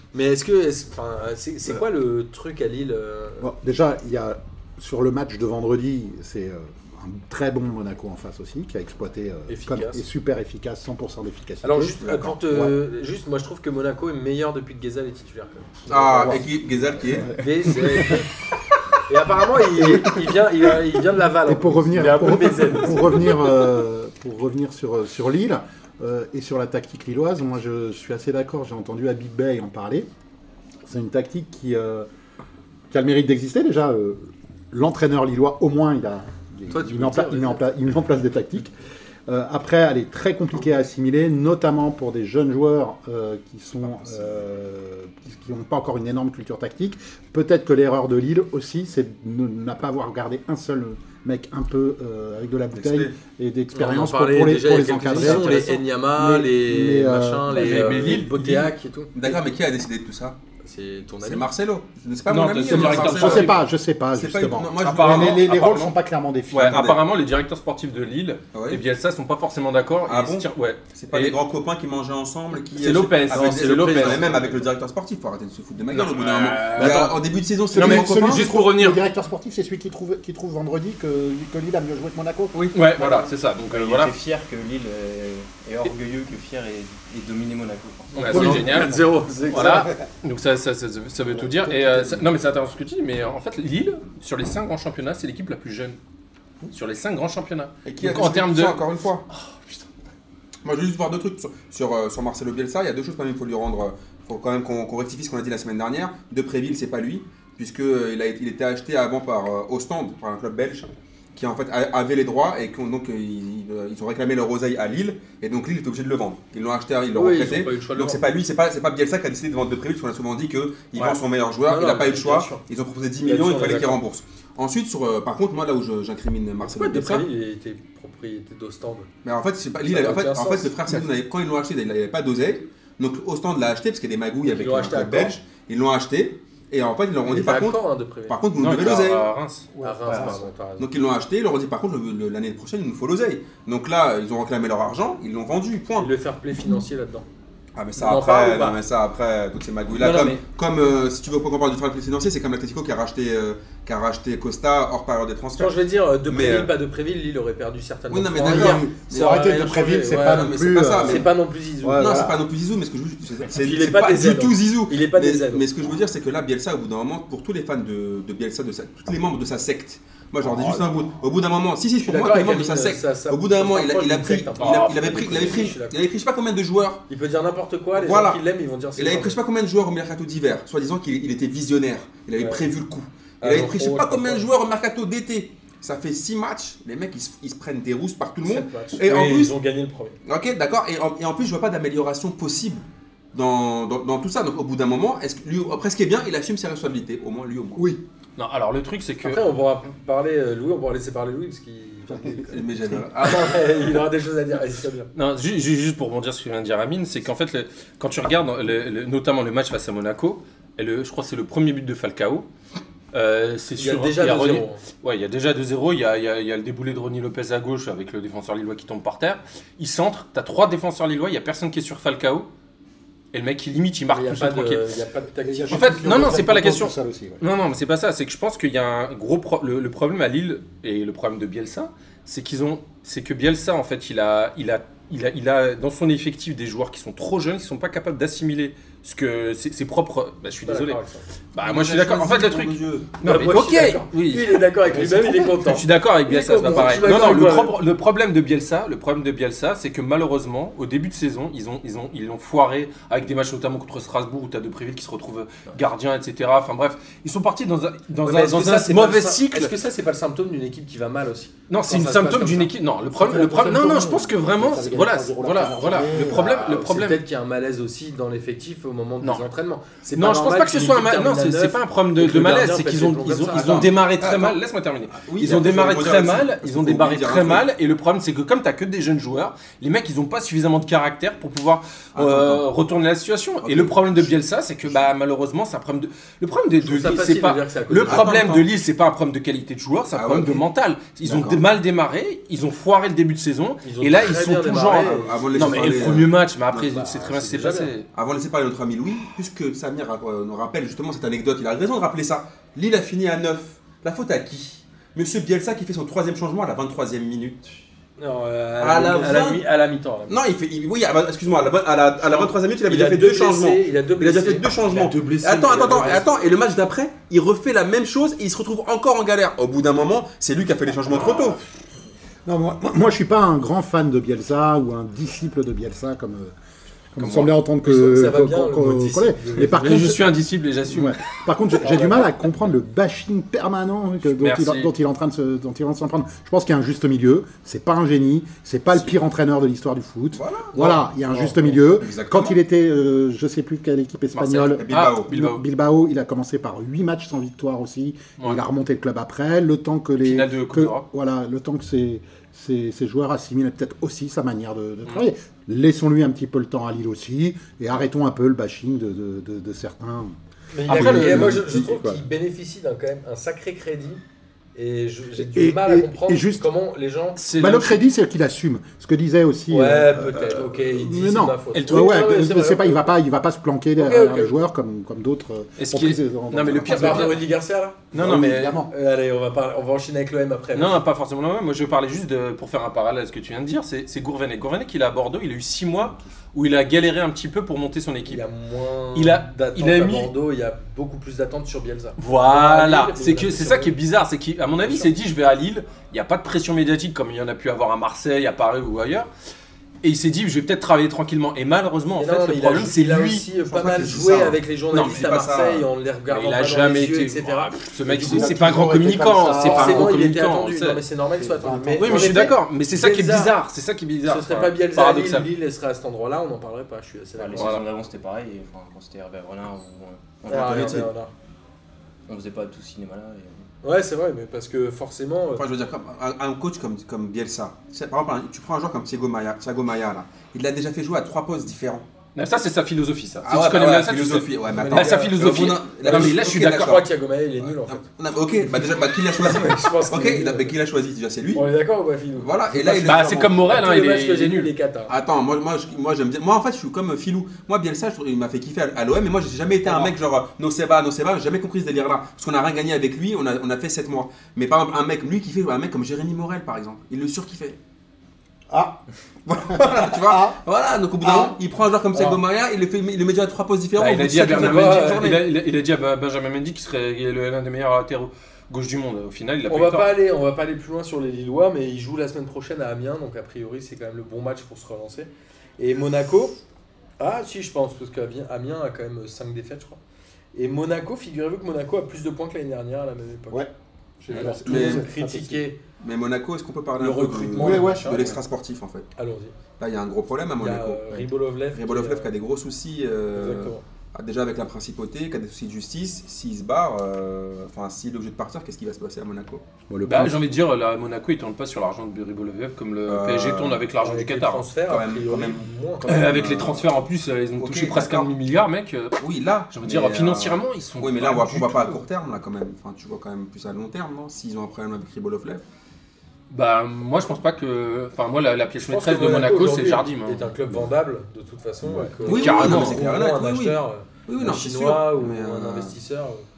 Mais est-ce que est-ce- enfin, c'est c'est quoi le truc à Lille euh, Bon, déjà, il y a sur le match de vendredi, c'est euh, un très bon Monaco en face aussi, qui a exploité euh, Efficace. est super efficace, 100% d'efficacité. Alors juste euh, d'accord. quand, euh, juste moi je trouve que Monaco est meilleur depuis que Gazal est titulaire. quand même. Ah, équipe Gezal qui est. Guézel. Et apparemment il, il vient il, il vient de Laval. Et pour revenir, Mais un pour, peu Guézel. pour revenir, euh, pour revenir sur, sur Lille euh, et sur la tactique lilloise, moi je, je suis assez d'accord, j'ai entendu Habib Bey en parler. C'est une tactique qui, euh, qui a le mérite d'exister déjà. euh, L'entraîneur lillois, au moins, il, a, il, Toi, tu il peux en, le dire, pla- il met en pla- il met en place des tactiques. Euh, après, elle est très compliquée à assimiler, notamment pour des jeunes joueurs euh, qui sont euh, qui- qui n'ont pas encore une énorme culture tactique. Peut-être que l'erreur de Lille aussi, c'est de ne ne pas avoir regardé un seul mec un peu euh, avec de la bouteille Expert. et On en d'expérience pour, parlait pour les, déjà pour il y a les quelques encadrer. émissions, les Intéressant. Enyama, Mais- les mais, euh, machins, les mais- euh, mais Lille- Botéac et tout. D'accord, mais qui a décidé de tout ça C'est ton C'est ami. Marcelo. C'est pas Non, mon ami. euh, c'est le Marcelo. directeur Je sais pas, je sais pas C'est pas justement. une- Moi, je- Apparemment. Mais les, les rôles apparemment. sont Ah, pas clairement définis. Ouais, attendez. apparemment, les directeurs sportifs de Lille Ah Ouais. et Bielsa sont pas forcément d'accord. Ah et ils se bon tirent- Ouais. C'est pas Et- les grands copains qui mangeaient ensemble qui. euh, C'est Lopez, Avec- non, c'est Lopez. Et même avec le directeur sportif, faut arrêter de se foutre de ma gueule Non, au bout euh, d'un moment. mais Mais en début de saison, c'est Non, les mais grands celui- copains. juste pour revenir. Le directeur sportif, c'est celui qui trouve, qui trouve vendredi que, que Lille a mieux joué que Monaco. Ouais, voilà, c'est ça. Donc euh, Il voilà. était fier que Lille euh, est orgueilleux que fier et, et dominé Monaco. je pense. Ouais, c'est génial. 4-0, c'est Voilà, donc ça, ça, ça- ça veut tout dire. Et, euh, ça- non, mais c'est intéressant ce que tu dis, mais euh, en fait, Lille, sur les 5 grands championnats, c'est l'équipe la plus jeune. Sur les 5 grands championnats. Et qui a Donc, en touché termes de. Oh, ça, encore une fois. Moi, je veux juste voir deux trucs sur, sur, euh, sur Marcelo Bielsa. Il y a deux choses quand même, il faut lui rendre. euh, faut quand même qu'on qu'on rectifie ce qu'on a dit la semaine dernière. De Préville, c'est pas lui, puisque euh, il a été- il était acheté avant par euh, Ostende, par un club belge, qui en fait a- avait les droits et qu'on- donc euh, ils, ils, euh, ils ont réclamé leur oseille à Lille, et donc Lille est obligé de le vendre. Ils l'ont acheté, à- ils l'ont Oui, ils recruté. ont pas eu le choix de le Donc c'est pas lui, c'est pas c'est pas Bielsa qui a décidé de vendre De Préville, parce qu'on a souvent dit que il Ouais. vend son meilleur joueur, Non, il non, a pas eu le bien choix. sûr. Ils ont proposé 10 Bien millions, sûr, il on fallait est qu'il d'accord. rembourse. Ensuite, sur, euh, par contre, moi là où je- j'incrimine Marcelo Pourquoi Bielsa, Depré, il était propriété d'Ostende mais en fait, c'est pas, Lille, Ça en fait, n'a aucun en fait, sens. le frère Sadoun, avait- quand ils l'ont acheté, il n'avait pas d'oseille. Donc, Ostende l'a acheté parce qu'il y a des magouilles Ils avec l'ont un acheté à club Caen. belge. Ils l'ont acheté. Et en fait, ils leur ont On dit, est par contre, d'accord, hein, Depré. par contre, vous nous Non, devez il est à- l'oseille. à Reims. à Ah, Reims, pardon, t'as raison. Donc, ils l'ont acheté. Ils leur ont dit, par contre, le- le- l'année prochaine, il nous faut l'oseille. Donc là, ils ont réclamé leur argent. Ils l'ont vendu. Et Point. le fair play financier là-dedans. Ah, mais ça On en parle après, ou pas non, mais ça après, toutes ces magouilles-là. Non, non, Comme, mais- comme, euh, si tu veux qu'on parle du fair play financier, c'est comme l'Atletico qui a racheté, euh, qui a racheté Costa hors période des Quand transferts. je vais dire de Mais, Préville, euh, pas de Préville, Lille aurait perdu certainement. Oui, non, mais Enfin, d'accord. hier, mais- ça aurait Arrêtez rien de Préville, changé, c'est ouais, pas non, non mais plus. c'est pas ça, euh, mais- C'est pas non plus Zizou. Ouais, non, voilà. c'est pas non plus Zizou, mais ce que je veux c'est- c'est Il est c'est pas pas, des du ailes, tout hein. Zizou. Il est pas mais, des ailes. mais ce que je veux dire, c'est que là, Bielsa, au bout d'un moment, pour tous les fans de, de Bielsa, de sa- tous les membres de sa secte, moi, je leur dis juste un bout. Au bout d'un moment, si, si, suis pour moi, Ah, d'accord avec tous les membres de sa Amine, secte, ça- ça- au bout d'un ça moment, il a, il a s'approche pris, d'une secte, il, a, hein. il avait pris, il avait Je pris, suis d'accord. il avait pris, je sais pas combien de joueurs. Il peut dire n'importe quoi, les Voilà. gens qui l'aiment, ils vont dire c'est Il avait gentil. pris, je sais pas combien de joueurs au mercato d'hiver, soi-disant qu'il il était visionnaire. Il avait Ouais. prévu le coup. Il Ah avait non, pris, je trop, sais pas trop, combien de trop. joueurs au mercato d'été. Ça fait 6 matchs, les mecs, ils se- ils se prennent des rousses par tout le monde. Sept matchs. Et en Oui, plus- ils ont gagné le premier. Ok, d'accord. Et, en- et en plus, je vois pas d'amélioration possible dans, dans, dans tout ça. Donc, au bout d'un moment, est-ce que lui, après, ce qui est bien, il assume ses responsabilités. Au moins, lui, au moins. Oui, Non, alors le truc, c'est que. Après, on pourra parler euh, Louis, on pourra laisser parler Louis parce qu'il vient de- Mais j'aime. Ah, non, il aura des choses à dire. Allez, c'est bien. Non, ju- ju- juste pour rebondir sur ce que vient de dire Amine, c'est qu'en fait, le- quand tu regardes le- le- notamment le match face à Monaco, et le, je crois que c'est le premier but de Falcao, euh, c'est Il y a sûr. déjà il y a Ronnie- 2-0. Ouais, il y a déjà 2-0, il y a, il y a- il y a le déboulé de Ronnie Lopez à gauche avec le défenseur lillois qui tombe par terre. Il centre, t'as trois défenseurs lillois, il y a personne qui est sur Falcao. Et le mec, il limite, il marque Il n'y a tout pas seul tranquille. de- il y a pas de tactique. En fait, non, non, c'est pas la question. Tout seul aussi, ouais. Non, non, mais c'est pas ça. C'est que je pense qu'il y a un gros pro- le, le problème à Lille et le problème de Bielsa, c'est qu'ils ont, c'est que Bielsa en fait, il a, il a, il a, il a dans son effectif des joueurs qui sont trop jeunes, qui sont pas capables d'assimiler ce que ses, ses propres. Bah, je suis désolé. Bah, moi, je suis d'accord. En fait, le truc. Non, mais ok. Lui, Oui. il est d'accord avec lui-même, il est content. Je suis d'accord avec Il est Bielsa, c'est pas content, pareil. je suis Non, d'accord non, le, avec toi, pro- le problème de Bielsa, le problème de Bielsa, c'est que malheureusement, au début de saison, ils ont, ils ont, ils l'ont foiré avec des matchs notamment contre Strasbourg où t'as de Préville qui se retrouve euh, gardien, etc. Enfin bref, ils sont partis dans un, dans Ouais, un, mais est-ce dans que un ça, c'est pas mauvais le sy- cycle. Est-ce que ça, c'est pas le symptôme d'une équipe qui va mal aussi Non, Quand c'est une ça se passe symptôme comme d'une ça. équipe. Non, le problème, la le troisième problème. Non, non, journée, je pense que ça vraiment, faisait gagner voilà, 3-0 la voilà, première voilà. journée, Le problème, Ah, le c'est problème. Peut-être qu'il y a un malaise aussi dans l'effectif au moment Non. des entraînements. C'est Non, je pense normal pas que ce soit un l'équipe ma- non, termine à c'est c'est neuf. pas un problème de, et de que le malaise, gardien c'est pète qu'ils les ont, plombs ils comme ont, ça. ils ont Attends. démarré très Attends. mal. Laisse-moi terminer. Ah Oui, Ils ont après, démarré faut très dire aussi, mal, parce ils qu'il ont faut démarré dire un très truc. mal, et le problème c'est que comme t'as que des jeunes joueurs, les mecs ils ont pas suffisamment de caractère pour pouvoir Attends, euh, attends. retourner la situation. Et le problème de Bielsa c'est que bah malheureusement c'est un problème de le problème des Je de trouve ça Lille, facile c'est de pas dire que c'est à cause le de- problème Attends, de attends. Lille c'est pas un problème de qualité de joueur, c'est un Ah ouais, problème de ok. mental. Ils ont D'accord. dé- mal démarré, ils ont foiré le début de saison, Ils ont et là très ils sont bien toujours démarré. en- Avant de laisser non mais et parler, le euh, premier match, mais après bah, c'est très bien ce qui c'est s'est déjà passé. Avant de laisser parler notre ami Louis, puisque Samir euh, nous rappelle justement cette anecdote, il a raison de rappeler ça. Lille a fini à 9. La faute à qui Monsieur Bielsa qui fait son troisième changement à la 23e minute. Non, euh, À la à la vingt- mi- à la mi-temps. à la mi-temps. Non, il fait. il- oui, à la- excuse-moi, à la, à la, à la 23e minute, il avait Il déjà a fait deux deux changements. blessés, il a deux Il a déjà blessés. fait deux changements. deux blessés, attends, mais il a attends, attends, deux et attends, et le match d'après, il refait la même chose et il se retrouve encore en galère. Au bout d'un moment, c'est lui qui a fait les changements trop tôt. Non, moi, moi, moi, je suis pas un grand fan de Bielsa ou un disciple de Bielsa comme, euh, comme, il semblait entendre que Ça va bien, qu'on- le qu'on- mot qu'on disciple. l'est. Mais par Mais contre, je suis indicible et j'assume. ouais. Par contre, j'ai- j'ai du mal à comprendre le bashing permanent que- dont, Merci. il, dont il est en train de se- dont il est en train de s'en prendre. Je pense qu'il y a un juste milieu. C'est pas un génie. C'est pas le pire entraîneur de l'histoire du foot. Voilà. Voilà, il y a un juste milieu. Exactement. Quand il était, euh, je sais plus quelle équipe espagnole, Marseille. Bilbao. Ah, Bilbao. Bilbao, il a commencé par 8 matchs sans victoire aussi. Ouais. Il a remonté le club après. Le temps que les. Finale de Coupe que- d'Europe. Voilà, le temps que ces, ces, ces joueurs assimilent peut-être aussi sa manière de, Mmh. de travailler. Laissons-lui un petit peu le temps à Lille aussi et arrêtons un peu le bashing de, de- de- de certains. Mais il Après, a- le- et moi, je, je le- trouve quoi. qu'il bénéficie d'un quand même un sacré crédit. Et je- j'ai du Et- mal à et- comprendre et juste- comment les gens. C'est Bah, la- le crédit, c'est qu'il assume. Ce que disait aussi. Ouais, euh, peut-être. ok, il dit mais c'est non. ma faute. Et Ouais, le truc, ouais, ouais, c'est mais c'est vrai. pas, il va pas, il va pas se planquer derrière ok. les joueurs comme, comme d'autres. euh, Est-ce ont qu'il- pris des- Non, mais le On pire, parle de Rudy Garcia là Non, non, mais Évidemment. Euh, Allez, on va, parler- on va enchaîner avec l'OM après. Non, non, pas forcément la même. Moi, je parlais juste de, pour faire un parallèle à ce que tu viens de dire. C'est c'est Gourvenet. Gourvenet, il est à Bordeaux. Il a eu six mois où il a galéré un petit peu pour monter son Il équipe. a moins Il a- d'attentes il a à mis- Bordeaux, il y a beaucoup plus d'attentes sur Bielsa. Voilà, Ah, c'est il que a c'est mis ça sur- qui est bizarre, c'est qu'à mon avis, il sûr. s'est dit je vais à Lille, il n'y a pas de pression médiatique comme il y en a pu avoir à Marseille, à Paris ou ailleurs. Et il s'est dit je vais peut-être travailler tranquillement. Et malheureusement, en Mais fait, non, mais le il a- problème c'est Il a lui. aussi euh, pas pas mal que c'est joué ça. avec les journalistes Non, à mais c'est pas Marseille ça. en les Mais regardant Il pas a dans jamais les yeux, été. Ah, etc. Ouah, Ce mec, du c'est coup, c'est il a pas un toujours grand été comme communicant. ça. C'est pas un Forcément, grand il était communicant. attendu. c'est- Non, mais c'est normal qu'il soit attendu. Oui, Oui, en mais je suis effet, d'accord. Mais c'est ça qui est Bielsa, bizarre. C'est ça qui est bizarre. Ce serait Enfin, pas Bielsa à Lille, paradoxal. Lille, elle serait à cet endroit-là, on n'en parlerait pas, je suis assez les d'accord. Voilà. saisons d'avant, c'était pareil. et, enfin, quand c'était Hervé Renard, on, on- Ah, Antonetti. ouais, ouais, ouais. on faisait pas tout cinéma là. et- Ouais, c'est vrai, mais parce que forcément, euh, Enfin, je veux dire, comme un, un coach comme, comme Bielsa, tu sais, par exemple, un- tu prends un joueur comme Thiago Maia, Thiago Maia là, il l'a déjà fait jouer à trois postes différts. Mais Ça, c'est sa philosophie, ça. Si ouais, tu connais bah bien ouais, ça, tu sais. philosophie. Ouais, mais Mais attends. Bah, sa philosophie. Mais au bout d'un- Non, mais là, je suis ok, je d'accord. crois que Thiago Maé, il est nul en fait. Non, mais ok, bah déjà, bah, qui l'a choisi Je pense qu'il est Ok, nul. bah, mais qui l'a choisi déjà C'est lui. On est d'accord ou pas, Philou Voilà, et là, il Bah, a c'est clairement- comme Morel, Tous hein, les il matchs est que il j'ai est vus, nul. les Qatar. Attends, moi, moi, je- moi j'aime bien. Moi en fait, je suis comme Filou. Moi, Bielsa, je trouve- il m'a fait kiffer à à l'OM, mais moi, j'ai jamais été un mec genre Noceba, Noceba, j'ai jamais compris ce délire-là. Parce qu'on a rien gagné avec lui, on a, on a fait 7 mois. Mais par exemple, un mec, lui, qui fait un mec comme Jérémy Morel, par exemple, il le surkiffait. Ah, voilà, tu vois Voilà, donc au bout d'un Ah. moment, il prend un joueur comme Thiago Ah. Maia, il le, fait, il le met déjà à 3 postes différents. Bah, au il, bout a de dit à sept Benjamin journées. Bernard- Mendy, il, a, il a- il a dit à Benjamin Mendy qu'il serait le- l'un des meilleurs latéraux gauche du monde. Au final, il a On pas eu va tort. pas aller, on va pas aller plus loin sur les Lillois, mais ils jouent la semaine prochaine à Amiens, donc a priori c'est quand même le bon match pour se relancer. Et Monaco, ah si je pense, parce qu'Amiens a quand même 5 défaites, je crois. Et Monaco, figurez-vous que Monaco a plus de points que l'année dernière à la même époque. Ouais. J'ai Ouais, alors c'est- tout mais- le monde critiquer. Mais Monaco, est-ce qu'on peut parler Le un peu de- recrutement, Ouais, de, ouais. machin. l'extra sportif en fait Allons-y. Là, il y a un gros problème à Il y a Monaco. euh, Ribolovlev. qui Ribolovlev est, qui a des gros soucis. euh, Exactement. Ah, Déjà avec la principauté, qui a des soucis de justice, s'il se barre, euh, enfin s'il est obligé de partir, qu'est-ce qui va se passer à Monaco bon, le Bah, prince- J'ai envie de dire, là, Monaco, il tourne pas sur l'argent de Riboloviev comme le Euh, PSG tourne avec l'argent du Avec les Qatar. hein. transferts, Quand a même, priori, quand même. moins, quand Euh, même. avec Euh, les transferts en plus, euh, ils ont ok, touché presque un d'accord. demi-milliard, mec. euh, Oui, là. J'ai envie de dire, mais, euh, financièrement, ils sont. Oui, mais là, on va, pas on du va pas à tout. court terme, là, quand même. Enfin, tu vois quand même plus à long terme, non S'ils ont un problème avec Ribolovlev. Bah, moi, je pense pas que. Enfin, moi, la, la pièce Je pense que maîtresse de Monaco, c'est aujourd'hui, Jardim. hein. est un club vendable de toute façon. Ouais. que- Oui, oui, Carrément. non, mais c'est clair et net, Un oui, oui. acheteur, euh, Oui, oui, un non, je suis sûr. chinois ou mais, un euh, investisseur.